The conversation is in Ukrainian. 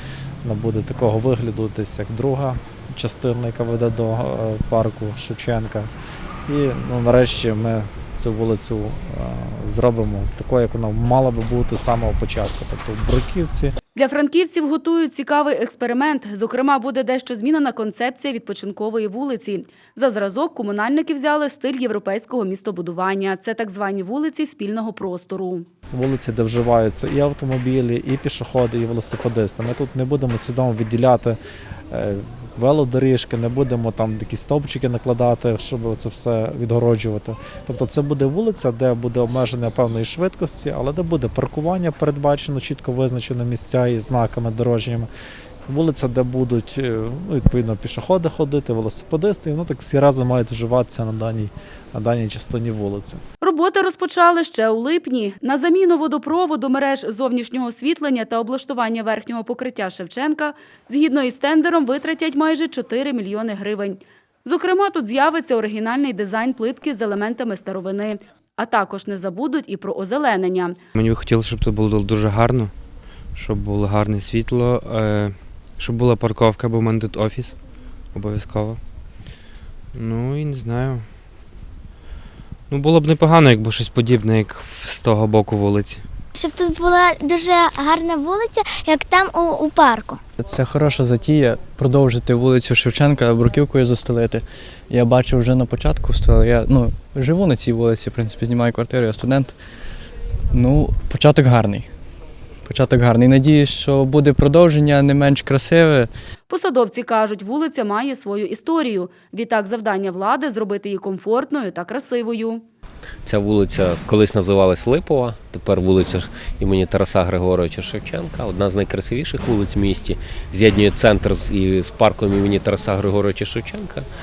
вона буде такого вигляду, десь як друга частина, яка веде до е, парку Шевченка. І ну, нарешті ми цю вулицю е, зробимо такою, як вона мала би бути з самого початку. Тобто в Бруківці Для франківців готують цікавий експеримент. Зокрема, буде дещо змінена концепція відпочинкової вулиці. За зразок комунальники взяли стиль європейського містобудування. Це так звані вулиці спільного простору. вулиці, де вживаються і автомобілі, і пішоходи, і велосипедисти. Ми тут не будемо свідомо відділяти е, велодоріжки, не будемо там якісь стовпчики накладати, щоб це все відгороджувати. Тобто це буде вулиця, де буде обмеження певної швидкості, але де буде паркування передбачено, чітко визначено місця і знаками дорожніми. Вулиця, де будуть е, ну, відповідно пішоходи ходити, велосипедисти, і воно так всі разом мають вживатися на даній, на даній частині вулиці. Роботи розпочали ще у липні. На заміну водопроводу, мереж зовнішнього освітлення та облаштування верхнього покриття Шевченка згідно із тендером витратять майже 4 мільйони гривень. Зокрема, тут з'явиться оригінальний дизайн плитки з елементами старовини. А також не забудуть і про озеленення. Мені би хотілося, щоб тут було дуже гарно, щоб було гарне світло, е, щоб була парковка, бо в мене тут офіс обов'язково. Ну і не знаю. Ну, було б непогано, якби щось подібне, як з того боку вулиці. Щоб тут була дуже гарна вулиця, як там у, у парку. Це хороша затія продовжити вулицю Шевченка бруківкою застелити. Я бачив вже на початку. Я ну, живу на цій вулиці, в принципі, знімаю квартиру, я студент. Ну, початок гарний. Початок гарний. Надіюсь, що буде продовження не менш красиве. Посадовці кажуть, вулиця має свою історію. Відтак завдання влади зробити її комфортною та красивою. Ця вулиця колись називалась Липова, тепер вулиця імені Тараса Григоровича Шевченка, одна з найкрасивіших вулиць в місті. З'єднує центр з, парком імені Тараса Григоровича Шевченка.